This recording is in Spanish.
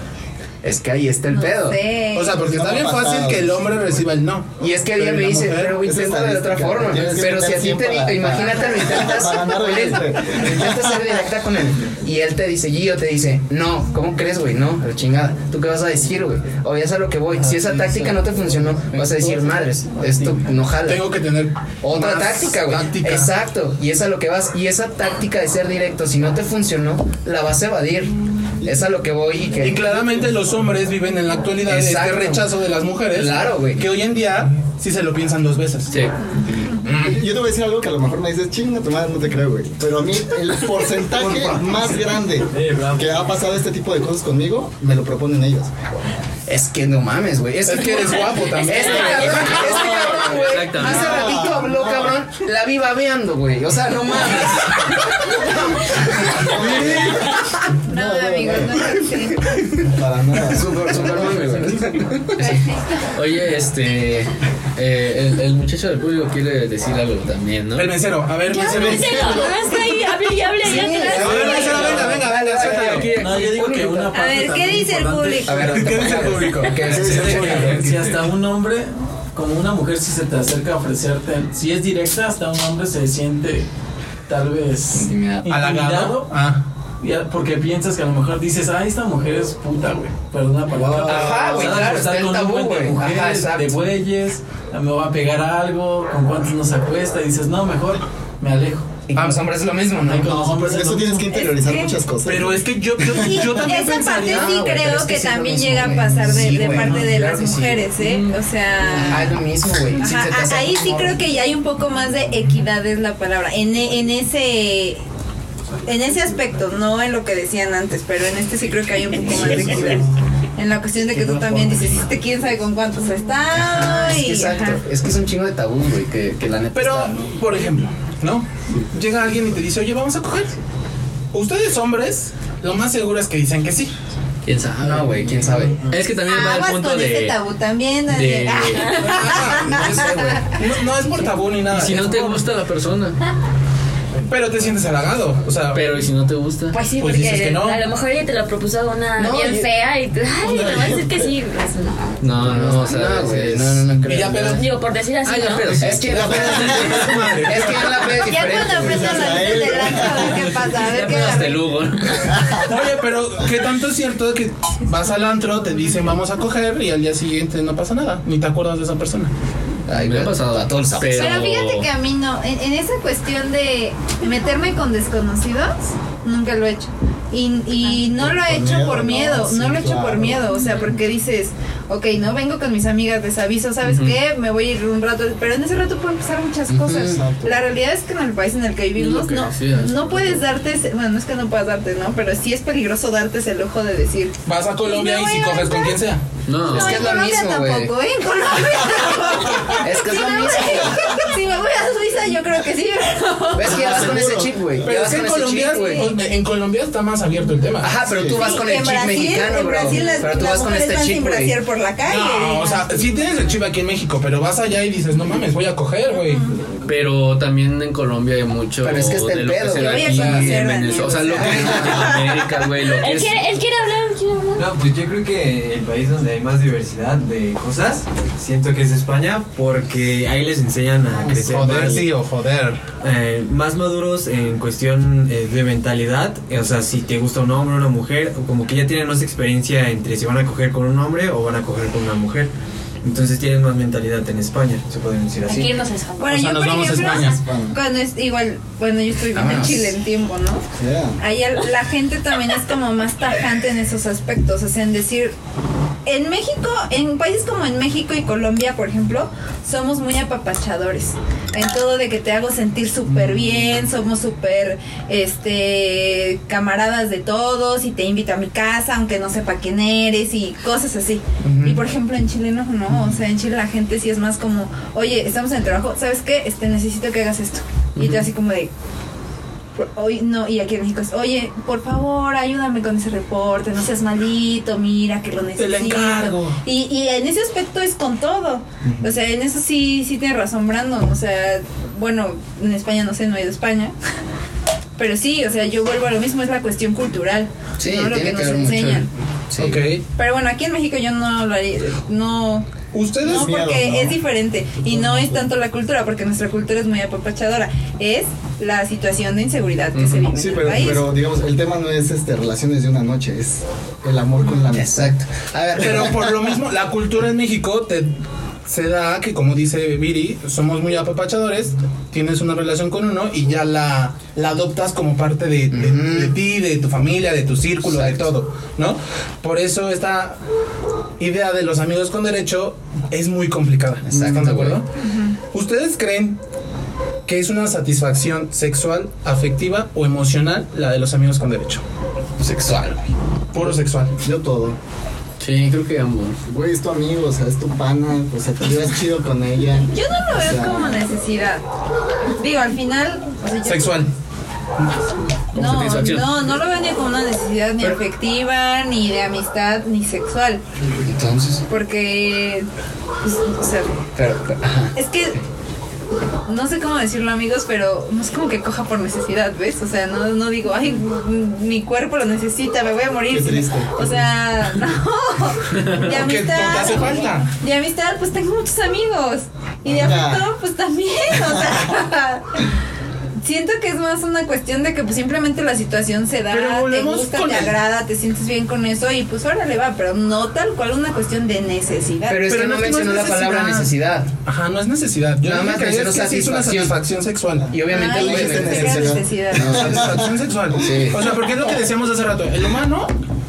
Es que ahí está el No pedo. sé. O sea, porque está bien fácil pasado. que el hombre reciba el no. Y es que ella me dice, mujer, pero intenta de otra forma. Pero si a ti te 100 para- digo, imagínate, lo intentas siempre. lo intentas ser directa con él. Y él te dice, Gio te dice, no, ¿cómo crees, güey? No, la chingada. ¿Tú qué vas a decir, güey? O ya es a lo que voy. Si esa táctica no te funcionó, vas a decir, madres, esto no jala. Tengo que tener Otra táctica, güey. Exacto. Y es a lo que vas. Y esa táctica de ser directo, si no te funcionó, la vas a evadir. Es a lo que voy y que. Y claramente los hombres viven en la actualidad Exacto. este rechazo de las mujeres. Claro, güey. Que hoy en día sí se lo piensan dos veces. Sí. Yo te voy a decir algo que a lo mejor me dices, chinga tu madre, no te creo, güey. Pero a mí, el porcentaje más grande que ha pasado este tipo de cosas conmigo, me lo proponen ellos. Es que no mames, güey. Es, Es que eres guapo también. Este este güey. Exactamente. Hace. La vi babeando, güey. O sea, no mames. No, amigos, no creo Para nada. Super, super mame, güey. Oye, este. eh, el, el muchacho del público quiere decir algo también, ¿no? El mesero, a ver, mesero. ¿En serio? No está ahí, hable y hable allá A ver, mesero, venga, venga, venga, suéltalo. No, yo digo que una A parte ver, ¿qué dice el público? A ver, ¿Qué dice el público? ¿Qué es dice el que si hasta un hombre, como una mujer, si se te acerca a ofrecerte, si es directa, hasta un hombre se siente tal vez Intimidado. intimidado. Ah. porque piensas que a lo mejor dices, ah, esta mujer es puta, güey. Perdona por Wow. Ajá, güey, claro, está con un tabú, buen de mujeres, Ajá, de bueyes, me va a pegar algo, con cuántos nos acuesta, y dices, no, mejor me alejo. Los hombres es lo mismo, ¿no? No, hombres eso tienes que interiorizar Es que- muchas cosas. Pero es que yo, yo, yo también esa parte pensaría. sí güey, pero creo es que sí también mismo, llega a pasar de, Sí, parte de claro las sí. mujeres, ¿eh? O sea... Ajá, es lo mismo, güey. Ajá, ahí sí amor. creo que ya hay un poco más de equidad es la palabra. En, e- en ese en ese aspecto, no en lo que decían antes, pero en este sí creo que hay un poco más de equidad. En la cuestión de que tú también dices, este quién sabe con cuántos está Es que exacto. ajá. Es que es un chingo de tabú, güey. Que, que la neta. Pero, está- por ejemplo, ¿no? Llega alguien y te dice, oye, vamos a coger. Ustedes hombres, lo más seguro es que dicen que sí. ¿Quién sabe? No, güey, quién sabe. Es que también va el punto con ese de. tabú también, de- Ah. No, sé, güey. No- no es por tabú ni nada. Y si no te gusta la persona. Pero te sientes halagado. O sea, Pero ¿y si no te gusta? Pues sí, Pues dices porque que no. a lo mejor ella te lo propuso una No, bien yo- fea y tú, ay, le voy a decir que sí. Pues, no. No, no, o sea, No, güey. es- No, no, no creo. Y ya, pero- Digo, por decir así, Ah, ya, ¿no? pero sí. Es que la fe es que ya la es Ya cuando güey. aprendan la lista de lanza, a ver qué pasa, a ver qué agarra. Lugo. Oye, pero ¿qué tanto es cierto de que vas al antro, te dicen vamos a coger y al día siguiente no pasa nada? Ni te acuerdas de esa persona. Ay, Me ha pasado. a todos Pero- Pero fíjate que a mí no, en, en esa cuestión de meterme con desconocidos, nunca lo he hecho. Y, y no lo he hecho por miedo, no lo he hecho por miedo, o sea, porque dices, ok, no vengo con mis amigas, les aviso, ¿sabes qué? Me voy a ir un rato, pero en ese rato pueden pasar muchas cosas. La realidad es que en el país en el que vivimos, que no, decías. no puedes darte, ese- bueno, no es que no puedas darte, ¿no? Pero sí es peligroso darte ese lujo de decir, Vas a Colombia y si coges con quien sea. No, Es que no, es en lo Colombia mismo, güey. tampoco, ¿eh? En Colombia. Es que es Si lo me, voy, mismo. si me voy a Suiza, yo creo que sí. pero- ¿Ves que ya vas con ese chip, güey? Pero es que en Colombia, chip, güey. en Colombia está más abierto el tema. Ajá, pero tú vas con el chip Brasil, mexicano, bro. Pero tú vas con este chip, güey. Por la calle. No, o sea, sí tienes el chip aquí en México, pero vas allá y dices, no mames, voy a coger, güey. pero también en Colombia hay mucho Pero es que está el de lo que pedo, se da güey. aquí en Venezuela. O sea, lo que es Latinoamérica, güey, lo que Él es... quiere, él quiere No, pues yo creo que el país donde hay más diversidad de cosas, siento que es España, porque ahí les enseñan a crecer Joder, más, tío, joder. eh, más maduros en cuestión eh, de mentalidad. Eh, O sea, si te gusta un hombre o una mujer, o como que ya tienen más experiencia entre si van a coger con un hombre o van a coger con una mujer. Entonces tienen más mentalidad en España, se puede decir así. irnos a España. Bueno, O sea, yo nos por vamos a ejemplo, España. cuando es igual, bueno, yo estoy viviendo en. Chile en tiempo, ¿no? Yeah. Allá la gente también es como más tajante en esos aspectos, o sea, en decir, en México, en países como en México y Colombia, por ejemplo, somos muy apapachadores. En todo de que te hago sentir súper bien, somos súper, este, camaradas de todos y te invito a mi casa, aunque no sepa quién eres y cosas así. Y por ejemplo en Chile no, no, o sea, en Chile la gente sí es más como, oye, estamos en el trabajo, ¿sabes qué? Este, necesito que hagas esto. Y tú así como de, Hoy, no, y aquí en México es, oye, por favor, ayúdame con ese reporte, no seas malito, mira que lo necesito. lo encargo. Y, y en ese aspecto es con todo. O sea, en eso sí, sí tiene razón Brandon. O sea, bueno, en España no sé, no he ido a España. Pero sí, o sea, yo vuelvo a lo mismo, es la cuestión cultural. Sí, ¿no? Lo tiene que que nos enseñan. Sí. Ok. Pero bueno, aquí en México yo no hablaría, no, Ustedes. no, miedo, porque ¿no? es diferente. Y no es tanto la cultura, porque nuestra cultura es muy apapachadora. Es la situación de inseguridad que se vive Sí, en el pero, país. pero digamos, el tema no es este relaciones de una noche, es el amor con la amistad. Exacto. A ver, Pero por lo mismo, la cultura en México te se da que, como dice Viri, somos muy apapachadores, tienes una relación con uno y ya la, la adoptas como parte de, de- Ujú. de ti, de tu familia, de tu círculo, Exacto. de todo, ¿no? Por eso esta idea de los amigos con derecho es muy complicada. Exacto, ¿Están de acuerdo? ¿Ustedes creen que es una satisfacción sexual, afectiva o emocional la de los amigos con derecho? sexual, güey. Puro sexual. Yo todo. Sí, creo que ambos. Güey, es tu amigo, o sea, es tu pana, o sea, te llevas chido con ella. Yo no lo veo sea, como necesidad. Digo, al final. o sea, yo- Sexual. No, no, no lo veo ni como una necesidad ni afectiva, ni de amistad, ni sexual. Entonces, Porque. pues, o sea, pero, pero, ajá. es que. No sé cómo decirlo, amigos, pero no es como que coja por necesidad, ¿ves? O sea, no, no digo, ay, mi cuerpo lo necesita, me voy a morir. Qué triste. O sea, no. De amistad. hace falta. De amistad, pues tengo muchos amigos. Y de afecto, pues también. O sea, siento que es más una cuestión de que pues simplemente la situación se da, Pero te gusta, te el- agrada, te sientes bien con eso y pues órale va, pero no tal cual una cuestión de necesidad. Pero es que no no es no mencionó es la palabra necesidad. Ajá, no es necesidad. Yo Nada más que mencionó es que sí es una satisfacción. satisfacción sexual. Y obviamente, Ay, que era necesidad. necesidad. No, Satisfacción sexual. Sí. O sea, porque es lo que decíamos hace rato. El humano